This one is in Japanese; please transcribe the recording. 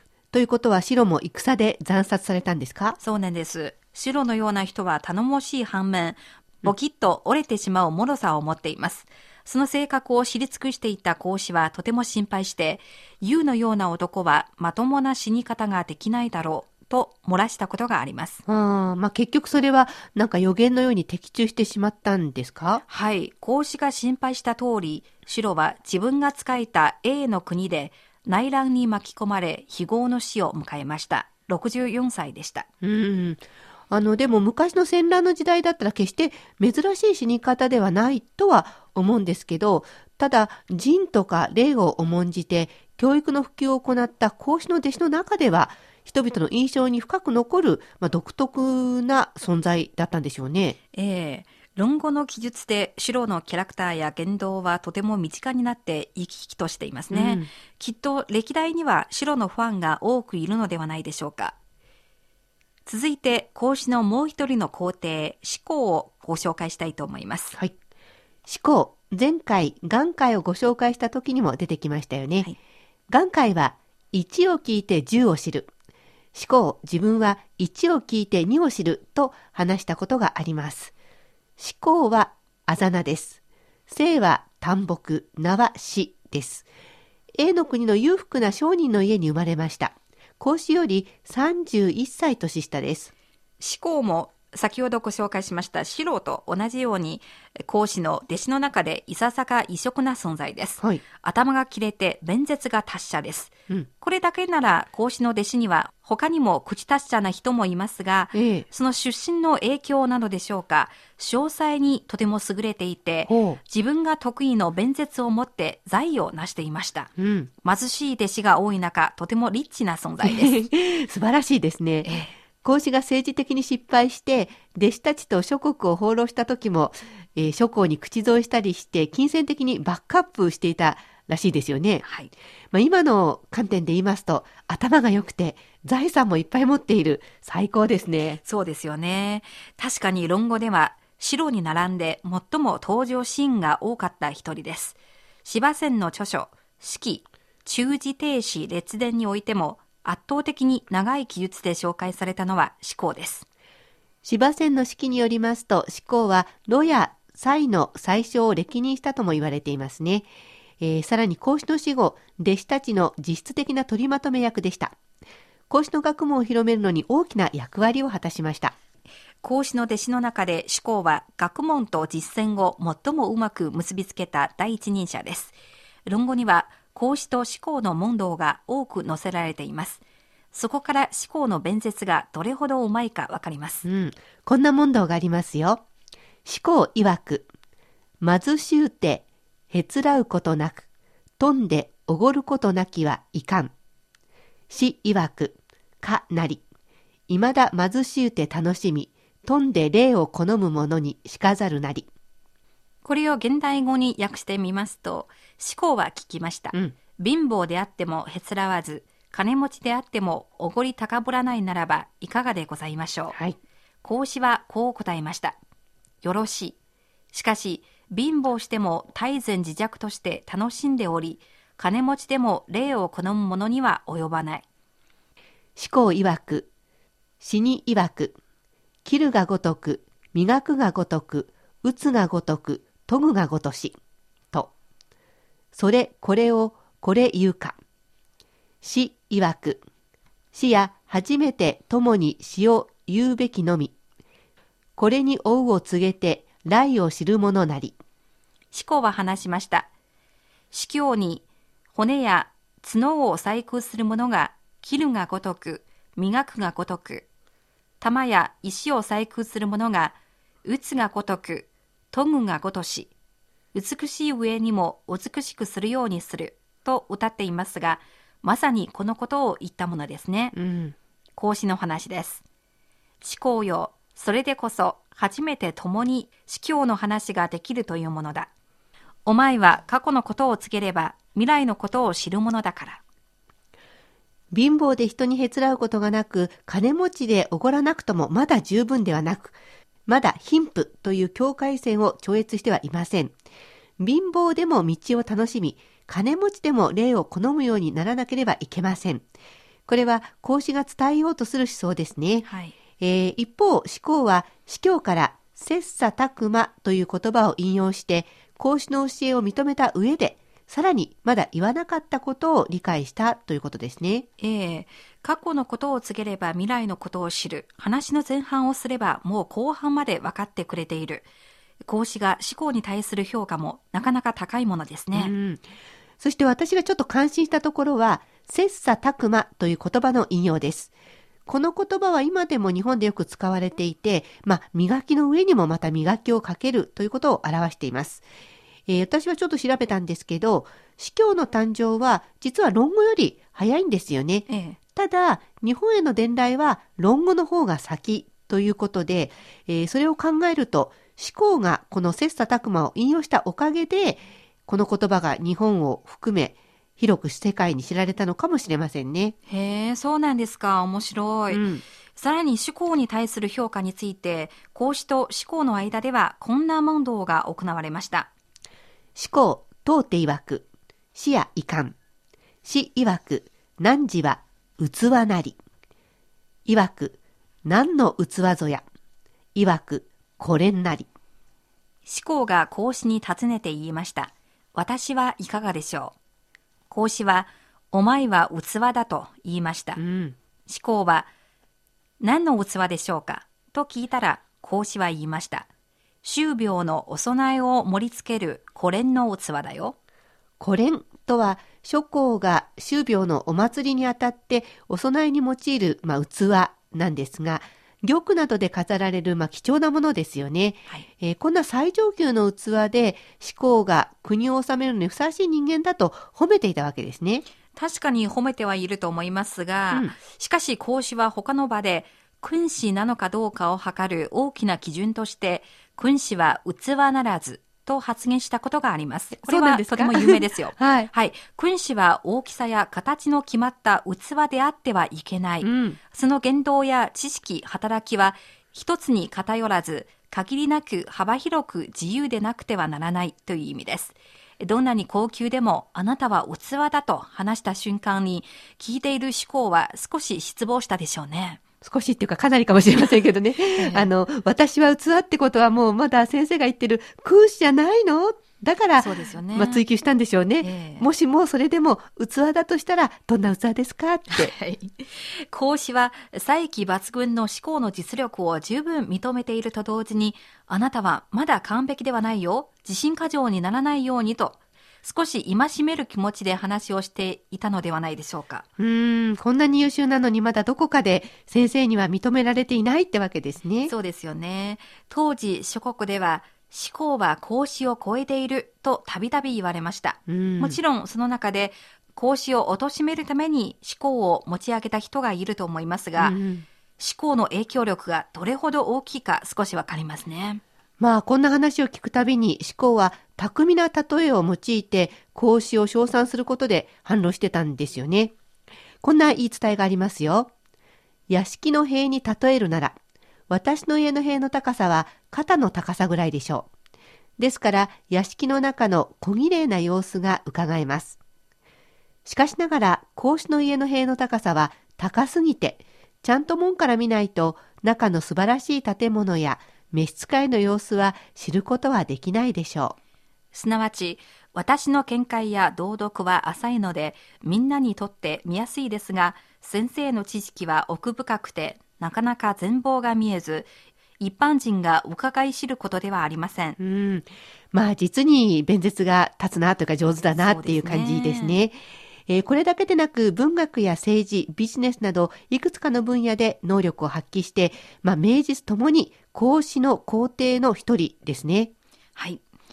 ということは白も戦で惨殺されたんですか？そうなんです。白のような人は頼もしい反面、ボキッと折れてしまう脆さを持っています。その性格を知り尽くしていた孔子はとても心配して、優のような男はまともな死に方ができないだろうと漏らしたことがあります。あーまあ結局それはなんか予言のように的中してしまったんですか？はい。孔子が心配した通り、白は自分が仕えた A の国で内乱に巻き込まれ、非業の死を迎えました。64歳でした。うん。あの、でも昔の戦乱の時代だったら決して珍しい死に方ではないとは思うんですけど、ただ人とか霊を重んじて教育の普及を行った孔子の弟子の中では人々の印象に深く残る、まあ、独特な存在だったんでしょうね。ええ論語の記述で白のキャラクターや言動はとても身近になって生き生きとしていますね。うんきっと歴代には白のファンが多くいるのではないでしょうか。続いて、孔子のもう一人の皇帝、思考をご紹介したいと思います。はい。思考。前回、眼界をご紹介した時にも出てきましたよね。はい眼界は1を聞いて10を知る。思考、自分は1を聞いて2を知ると話したことがあります。思考はあざなです。生は淡木、名は死です。A の国の裕福な商人の家に生まれました。孔子より31歳年下です。思考も先ほどご紹介しました白と同じように孔子の弟子の中でいささか異色な存在です。はい。頭が切れて弁舌が達者です。うん。これだけなら孔子の弟子には他にも口達者な人もいますが、ええ。その出身の影響なのでしょうか、詳細にとても優れていて、ほ自分が得意の弁舌を持って財を成していました。う。うん。貧しい弟子が多い中、とてもリッチな存在です。素晴らしいですね。孔子が政治的に失敗して、弟子たちと諸国を放浪した時も、えー諸侯に口添えしたりして、金銭的にバックアップしていたらしいですよね。はい。まあ、今の観点で言いますと、頭が良くて、財産もいっぱい持っている。最高ですね。そうですよね。確かに論語では、白に並んで最も登場シーンが多かった一人です。芝仙の著書、四季、中字停止列伝においても、圧倒的に長い記述で紹介されたのは思考です。芝仙の式によりますと、思考は、炉や才の最初を歴任したとも言われていますね。えーさらに孔子の死後、弟子たちの実質的な取りまとめ役でした。孔子の学問を広めるのに大きな役割を果たしました。孔子の弟子の中で思考は学問と実践を最もうまく結びつけた第一人者です。論語には孔子と思考の問答が多く載せられています。そこから思考の弁舌がどれほどうまいかわかります。うん。こんな問答がありますよ。思考曰く、貧しゅうて、へつらうことなく、飛んでおごることなきはいかん。死曰く、かなり。いまだ貧しゅうて楽しみ、飛んで礼を好む者にしかざるなり。これを現代語に訳してみますと、思考は聞きました。うん。貧乏であってもへつらわず、金持ちであってもおごり高ぶらないならばいかがでございましょう。はい。孔子はこう答えました。よろしい。しかし、貧乏しても大善自弱として楽しんでおり、金持ちでも礼を好む者には及ばない。思考曰く、死に曰く、切るがごとく、磨くがごとく、打つがごとく、研ぐがごとし。それ、これを、これ言うか。死曰く、死や初めて共に死を言うべきのみ。これに王を告げて、来を知る者なり。思考は話しました。死教に骨や角を細工する者が切るがごとく、磨くがごとく、玉や石を細工する者が打つがごとく、研ぐがごとし、美しい上にも美しくするようにすると歌っていますが、まさにこのことを言ったものですね。うん。孔子の話です。思考よ、それでこそ初めて共に司教の話ができるというものだ。お前は過去のことを告げれば未来のことを知るものだから。貧乏で人にへつらうことがなく、金持ちでおごらなくともまだ十分ではなく、まだ貧富という境界線を超越してはいません。貧乏でも道を楽しみ、金持ちでも礼を好むようにならなければいけません。これは孔子が伝えようとする思想ですね。はい。えー一方、思考は司教から切磋琢磨という言葉を引用して、孔子の教えを認めた上で、さらにまだ言わなかったことを理解したということですね。ええ過去のことを告げれば未来のことを知る。話の前半をすればもう後半まで分かってくれている。孔子が思考に対する評価もなかなか高いものですね。うん、そして私がちょっと感心したところは、切磋琢磨という言葉の引用です。この言葉は今でも日本でよく使われていて、まあ、磨きの上にもまた磨きをかけるということを表しています。えー私はちょっと調べたんですけど、司教の誕生は実は論語より早いんですよね。ええただ、日本への伝来は論語の方が先ということで、えーそれを考えると、思考がこの切磋琢磨を引用したおかげで、この言葉が日本を含め、広く世界に知られたのかもしれませんね。へえ、そうなんですか。面白い。うんさらに思考に対する評価について、孔子と思考の間ではこんな問答が行われました。思考、問うて曰く、死や遺憾。死曰く、何時は器なり。曰く、何の器ぞや。曰く、これんなり。思考が孔子に尋ねて言いました。私はいかがでしょう孔子は、お前は器だと言いました。うん。思考は、何の器でしょうかと聞いたら、孔子は言いました。宗病のお供えを盛り付ける古蓮の器だよ。古蓮とは諸公が宗病のお祭りにあたってお供えに用いる、まあ、器なんですが玉などで飾られる、まあ、貴重なものですよね、はい。えーこんな最上級の器で志公が国を治めるのにふさわしい人間だと褒めていたわけですね。確かに褒めてはいると思いますが、うんしかし孔子は他の場で、君子なのかどうかを測る大きな基準として、君子は器ならずと発言したことがあります。これはとても有名ですよ。はい。はい。君子は大きさや形の決まった器であってはいけない。うん。その言動や知識、働きは一つに偏らず、限りなく幅広く自由でなくてはならないという意味です。どんなに高級でもあなたは器だと話した瞬間に聞いている思考は少し失望したでしょうね。少しっていうかかなりかもしれませんけどね。えあの、私は器ってことはもうまだ先生が言ってる空詞じゃないの？だから、そうですよね。まあ、追求したんでしょうね。ええもしもそれでも器だとしたらどんな器ですか？って。はい。孔子は才気抜群の思考の実力を十分認めていると同時に、あなたはまだ完璧ではないよ。自信過剰にならないようにと、少し戒める気持ちで話をしていたのではないでしょうか。うーん、こんなに優秀なのにまだどこかで先生には認められていないってわけですね。そうですよね。当時諸国では、思考は孔子を超えているとたびたび言われました。うんもちろんその中で、孔子を貶めるために思考を持ち上げた人がいると思いますが、うん思考の影響力がどれほど大きいか少しわかりますね。まあこんな話を聞くたびに思考は巧みな例えを用いて孔子を称賛することで反論してたんですよね。こんな言い伝えがありますよ。屋敷の塀に例えるなら、私の家の塀の高さは肩の高さぐらいでしょう。ですから屋敷の中の小綺麗な様子が伺えます。しかしながら格子の家の塀の高さは高すぎて、ちゃんと門から見ないと中の素晴らしい建物や召使いの様子は知ることはできないでしょう。すなわち、私の見解や道読は浅いので、みんなにとって見やすいですが、先生の知識は奥深くて、なかなか全貌が見えず、一般人が伺い知ることではありません。うん。まあ実に弁舌が立つなというか上手だなっていう感じですね。えー、これだけでなく文学や政治、ビジネスなどいくつかの分野で能力を発揮して、まあ、名実ともに孔子の皇帝の一人ですね。はい。